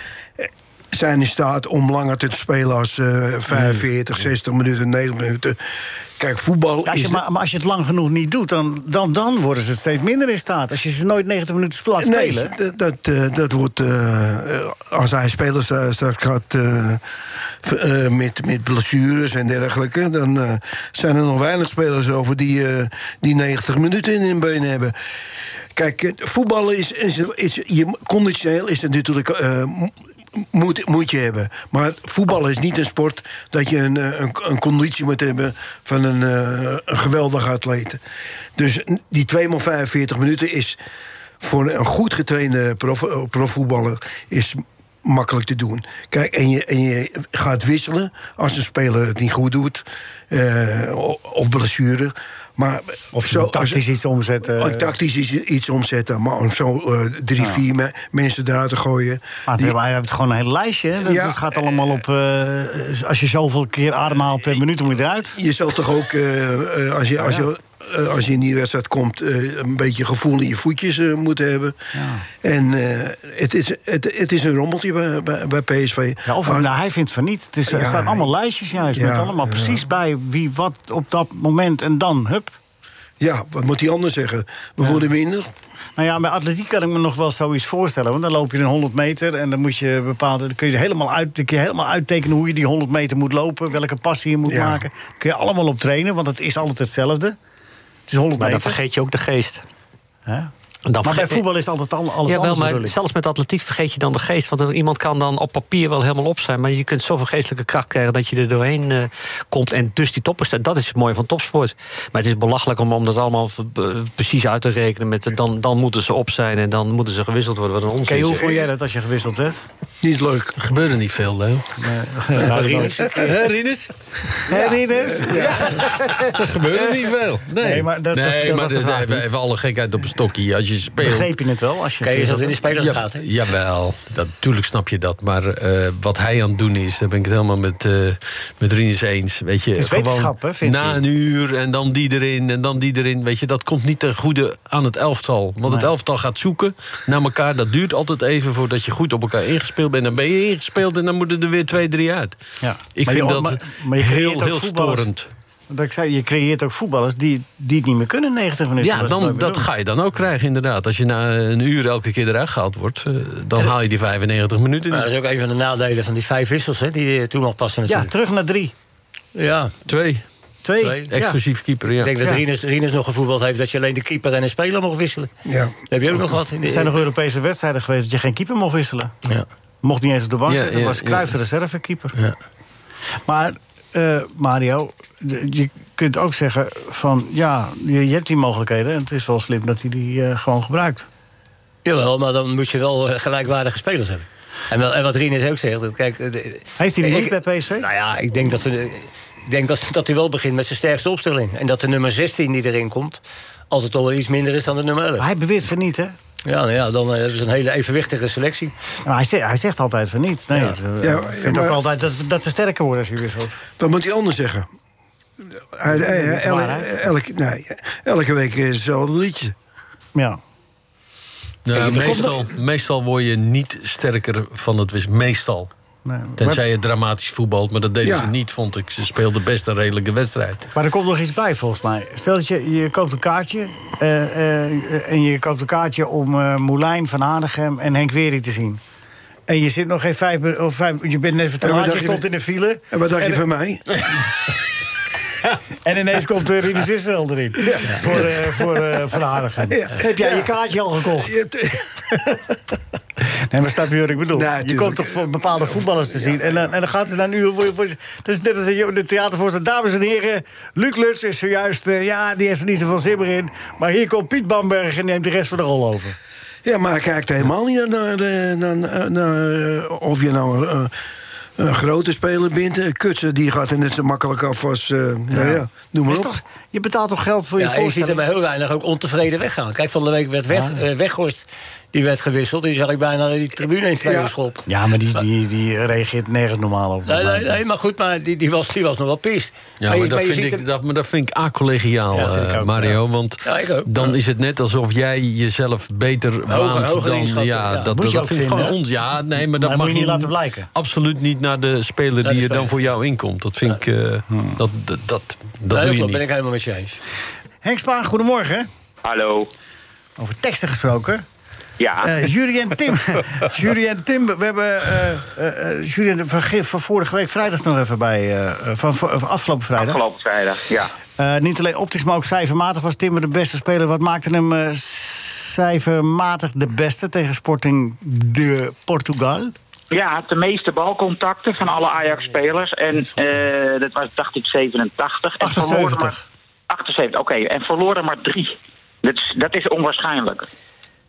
eh, zijn in staat om langer te spelen als eh 45, 60 minuten, 90 minuten. Kijk, voetbal Als is... je, maar, maar als je het lang genoeg niet doet, dan, dan, dan worden ze steeds minder in staat. Als je ze nooit 90 minuten laat Nee, spelen. dat, dat, eh, dat wordt. eh, eh, als hij spelers eh, straks gaat. eh, v- eh, met, met blessures en dergelijke. dan eh, zijn er nog weinig spelers over die, eh, die 90 minuten in hun been hebben. Kijk, eh, voetballen is. is, is je, conditioneel is het natuurlijk. eh, mo- moet, moet je hebben. Maar voetballen is niet een sport dat je een, eh, een, een conditie moet hebben van een, eh, een geweldige atleet. Dus die 2 x 45 minuten is voor een goed getrainde prof- eh, profvoetballer is makkelijk te doen. Kijk, en je, en je gaat wisselen als een speler het niet goed doet. eh, o- of blessure. Maar Of zo, tactisch iets omzetten. Ah. Oh, tactisch is iets omzetten. Maar om zo eh, drie, vier me- mensen eruit te gooien. Maar die- hij heeft gewoon een hele lijstje. hè? Dat, Ja. dat gaat allemaal op. eh, als je zoveel keer ademhaalt per minuut, dan moet je eruit. Eh, Je zal toch ook, eh, eh, als, je, als, je, eh, als je in die wedstrijd komt, eh, een beetje gevoel in je voetjes eh, moeten hebben. En eh, het, is, het, het is een rommeltje bij, bij, bij PSV. Ja, of, Maar- nou, hij vindt van niet. Het is, er Ja, staan allemaal lijstjes. Ja, hij is ja, met allemaal ja. precies bij wie wat op dat moment en dan. Hup. ja, wat moet hij anders zeggen? We worden minder. Nou ja, bij atletiek kan ik me nog wel zoiets voorstellen. Want dan loop je een 100 meter en dan moet je bepaalde. Dan kun je helemaal, uit, dan kun je helemaal uittekenen hoe je die 100 meter moet lopen. Welke passie je moet Ja. maken. kun je allemaal op trainen, want het is altijd hetzelfde. Het is 100 Maar dan meter. vergeet je ook de geest. Hè? Dan maar bij vergeet- voetbal is altijd al, alles ja, wel, anders. maar natuurlijk. zelfs met atletiek vergeet je dan de geest. Want iemand kan dan op papier wel helemaal op zijn. Maar je kunt zoveel geestelijke kracht krijgen dat je er doorheen eh, komt. En dus die toppers, dat is het mooie van topsport. Maar het is belachelijk om, om dat allemaal eh, precies uit te rekenen. Met, eh, dan, dan moeten ze op zijn en dan moeten ze gewisseld worden. Wat een onzin. Oké, hoe zeg. vond jij dat als je gewisseld werd? Niet leuk. Er gebeurde niet veel, Leo. Ja, Rinus? Hè, Rinus? Hé, Rinus? Er gebeurde niet veel. Nee, Nee, maar dat- dat- nee, dat maar was de de- vraag, de- niet? even alle gekheid op een stokje. Als je speelt... Begreep je het wel? Als je Kijk, je zat in de gewisseld werd? spelers gaat, hè? jawel, dat, natuurlijk snap je dat. Maar eh, wat hij aan het doen is, daar ben ik het helemaal met, eh met Rinus eens. Weet je, Het is wetenschap, hè, vindt na hij? een uur en dan die erin en dan die erin. Weet je, dat komt niet ten goede aan het elftal. Want het elftal gaat zoeken naar elkaar. Dat duurt altijd even voordat je goed op elkaar ingespeeld bent. Dan ben je ingespeeld en dan moeten er weer twee, drie uit. Ja. Ik Maar vind je- dat maar- maar je creëert heel, ook heel voetballers- storend. Dat ik zei, je creëert ook voetballers die, die het niet meer kunnen, 90 minuten. Ja, ze het dan, nooit meer dat doen. ga je dan ook krijgen, inderdaad. Als je na een uur elke keer eruit gehaald wordt, eh, dan haal je die 95 minuten niet. Maar dat is ook een van de nadelen van die vijf wissels hè, die eh, toen nog passen Ja, natuurlijk. terug naar drie. Ja, twee. Twee. Exclusief keeper, ja. Ik denk dat Ja. Rinus, Rinus nog gevoetbald heeft dat je alleen de keeper en een speler mocht wisselen. Ja. Dat heb je ook nog wat. In de, Er zijn nog Europese wedstrijden geweest dat je geen keeper mocht wisselen. Ja. Mocht niet eens op de bank Ja, zitten, ja, was ja. Cruijff de reservekeeper. Ja. Maar eh, Mario, d- je kunt ook zeggen van... ja, je, je hebt die mogelijkheden en het is wel slim dat hij die eh, gewoon gebruikt. Jawel, maar dan moet je wel eh, gelijkwaardige spelers hebben. En, wel, en wat Rinus ook zegt, dat kijk... eh, de- Heeft hij die ik- niet bij PSV? Nou ja, ik denk dat we- ik denk dat, dat hij wel begint met zijn sterkste opstelling. En dat de nummer 16 die erin komt... altijd al wel iets minder is dan de nummer 11. Maar Hij beweert van niet, hè? Ja, nou ja, dan eh, hebben ze een hele evenwichtige selectie. Maar hij, zegt, hij zegt altijd van niet. Nee, Ja. het, eh, Ja, ik vind maar- ook altijd dat, dat ze sterker worden als je wisselt. Wat moet hij anders zeggen? Hij, hij- hij- el- Waarheid. elke, nee, elke week is hetzelfde liedje. Ja. Nou, Ik begrijp meestal, meestal word je niet sterker van het wisselen. Meestal. Nee, Tenzij je dramatisch voetbalt, maar dat deden Ja. ze niet, vond ik. Ze speelden best een redelijke wedstrijd. Maar er komt nog iets bij volgens mij. Stel dat je, je koopt een kaartje. eh, eh, en je koopt een kaartje om eh Moulijn, Van Hanegem en Henk Wery te zien. En je zit nog geen vijf, mi- of vijf Je bent net En vertrouwd. wat Je dacht je- stond in de file. En wat dacht je van mij? En ineens komt de Rinus Israël erin. Voor, eh, voor eh, Van Hanegem. Ja. Heb jij je kaartje al gekocht? Je hebt- Nee, maar snap je wat ik bedoel? Nee, je tuurlijk. komt toch voor bepaalde voetballers te zien. En dan, en dan gaat het dan nu... Dat is net als een jo- de theatervoorzitter. Dames en heren, Luc Lutz is zojuist... eh, ja, die heeft er niet zoveel zin meer in. Maar hier komt Piet Bamberg en neemt de rest van de rol over. Ja, maar hij kijkt helemaal niet naar, de- naar, naar, naar, eh, of je nou een, een grote speler bent. Een kutser die gaat er net zo makkelijk af als... eh, nou ja, noem maar Is op. toch, je betaalt toch geld voor je Ja, je ziet er voorstelling? bij heel weinig ook ontevreden weggaan. Kijk, van de week werd weg, eh, Weghorst die werd gewisseld. Die zag ik bijna die tribune in tweeën Ja. schop. Ja, maar die, die, die reageert nergens normaal op. Nee, nee, nee, maar goed, maar die, die, was, die was nog wel pist. Ja, maar, dat vind ik, dat, maar dat vind ik acollegiaal, Ja, vind ik eh, ook, Mario. Want Ja, ik ook. dan Ja. is het net alsof jij jezelf beter waant hoger dan... inschatten, ja. ja, dat, Moet dat, je dat ook vind ik vinden, gewoon ons. Ja, nee, maar dat Maar mag moet je niet laten blijken. Absoluut niet naar de speler de die er speler. dan voor jou inkomt. Dat vind ik... eh, dat, dat, dat, dat doe je Hmm. dat niet. ben ik helemaal met je eens. Henk Spaan, goedemorgen. Hallo. Over teksten gesproken. Ja, Eh jury en Tim. jury en Tim, we hebben eh eh, eh, jury en- van, ge- van vorige week vrijdag nog even bij. eh, van, van- van afgelopen vrijdag. afgelopen vrijdag. Ja. Eh, niet alleen optisch, maar ook cijfermatig was Timmer de beste speler. Wat maakte hem eh, cijfermatig de beste tegen Sporting de Portugal? Ja, de meeste balcontacten van alle Ajax-spelers. En eh, dat was, dacht ik, 87. En verloor er 78. maar- 78, oké. En verloor er maar drie. Dat is, dat is onwaarschijnlijk.